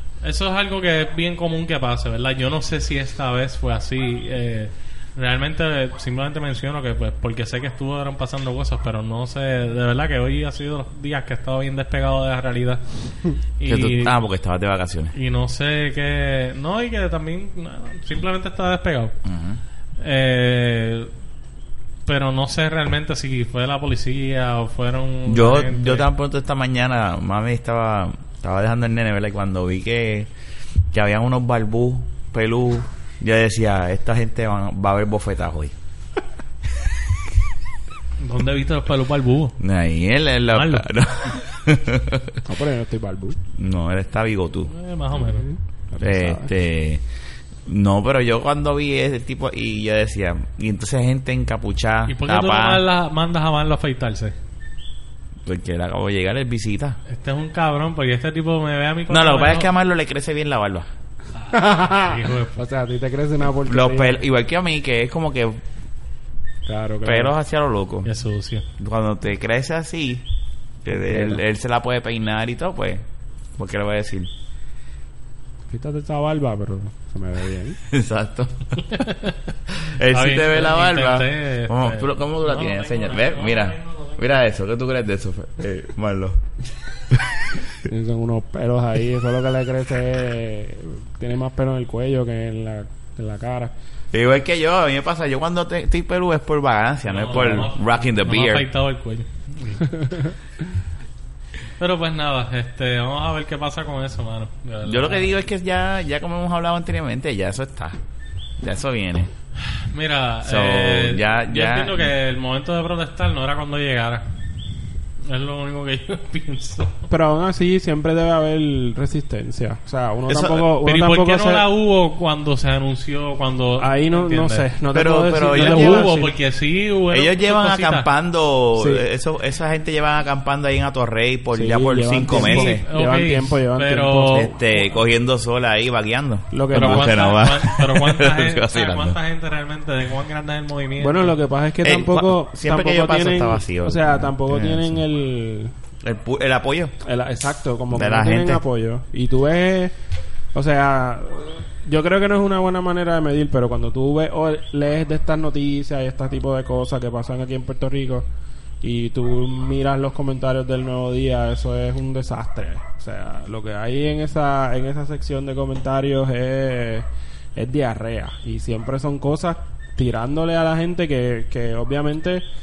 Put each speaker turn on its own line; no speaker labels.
Eso es algo que es bien común que pase, ¿verdad? Yo no sé si esta vez fue así. eh, Realmente eh, simplemente menciono que pues porque sé que estuvieron pasando cosas, pero no sé, de verdad que hoy ha sido los días que he estado bien despegado de la realidad.
Que tú-
Y,
ah, porque estabas de vacaciones.
y no sé qué... No, y que también no, simplemente estaba despegado.
Ajá.
Eh, pero no sé realmente si fue la policía o fueron...
Yo,
gente.
yo tan pronto esta mañana, mami estaba, estaba dejando el nene, ¿verdad? Y cuando vi que, que habían unos barbús, pelú, yo decía, esta gente van- va a haber bofetas hoy.
¿Dónde viste los pelos barbú?
Ahí él es la...
Malo.
No, pero yo no estoy balbu.
No, él está bigotú.
Eh, más o menos.
Este, no, pero yo cuando vi ese tipo y yo decía, y entonces gente encapuchada,
¿Y por qué tú no
tapada,
mandas, mandas a Marlo a afeitarse?
porque él acabó de llegar, el visita.
Este es un cabrón, porque este tipo me ve a mí
No, lo que pasa
me-
es que a Marlo le crece bien la barba.
"Ah, Hijo de p-
O sea, a ti te crece una porquería.
Los pelos, igual que a mí, que es como que
Claro, claro.
pelos hacia lo loco.
Qué sucio.
Cuando te crece así, que de- él, él se la puede peinar y todo, pues, porque le voy a decir.
Quítate esa barba, pero se me ve bien.
Exacto. él
Está
sí
bien,
te ve la barba.
intenté, este,
¿Cómo, tú, lo- cómo tú la
no,
tienes?
no tengo
Enseña.
nada,
Ve,
no,
mira.
no tengo, no tengo.
Mira eso. ¿Qué tú crees de eso, Fe- eh, Marlo?
Tiene son unos pelos ahí. Eso lo que le crece es- Tiene más pelo en el cuello que en la, en la cara.
Igual que yo, a mí me pasa, yo cuando te- estoy en Perú es por vagancia, no, es por
me-
rocking the
no me ha
beer.
afeitado el cuello. Pero pues nada, este, vamos a ver qué pasa con eso, mano. De verdad.
Yo lo que digo es que ya, ya como hemos hablado anteriormente, ya eso está. Ya eso viene.
Mira,
So,
eh,
ya-
yo
ya-
entiendo que el momento de protestar no era cuando llegara. Es lo único que yo pienso.
Pero aún así, siempre debe haber resistencia. O sea, uno
Eso-
tampoco. Uno
Pero ¿y por
tampoco
qué no
se-
la hubo cuando se anunció? cuando
Ahí no, no
¿entiendes?
sé. No te
Pero-
puedo
pero
decir.
ellos
Ellos
no te puedo
llevan-
hubo,
decir.
porque sí hubo.
Ellos llevan acampando,
Sí.
eso, esa gente llevan acampando ahí en Atorrey por
Sí,
ya por
llevan
cinco
tiempo.
meses.
Sí. Llevan tiempo, llevan
pero,
Este, cogiendo sol ahí, vagueando.
Lo que
Oh. Pero,
pasa-
Como
cuánta,
se nos va.
cuán- pero cuánta,
Estoy
gente, o sea,
vacilando.
cuánta gente realmente, de cuán grande es el movimiento.
Bueno, lo que pasa es que
El-
tampoco.
Eh, cua- siempre que yo
tampoco
paso
tienen,
está vacío.
O sea, tampoco
Eh,
tienen
sí.
el.
El, pu- el apoyo.
El- exacto, como
De
que
la
no tienen
gente.
apoyo. Y tú ves, o sea, yo creo que no es una buena manera de medir, pero cuando tú ves o lees de estas noticias y este tipo de cosas que pasan aquí en Puerto Rico y tú miras los comentarios del Nuevo Día, eso es un desastre. O sea, lo que hay en esa en esa sección de comentarios es es diarrea y siempre son cosas tirándole a la gente que, que obviamente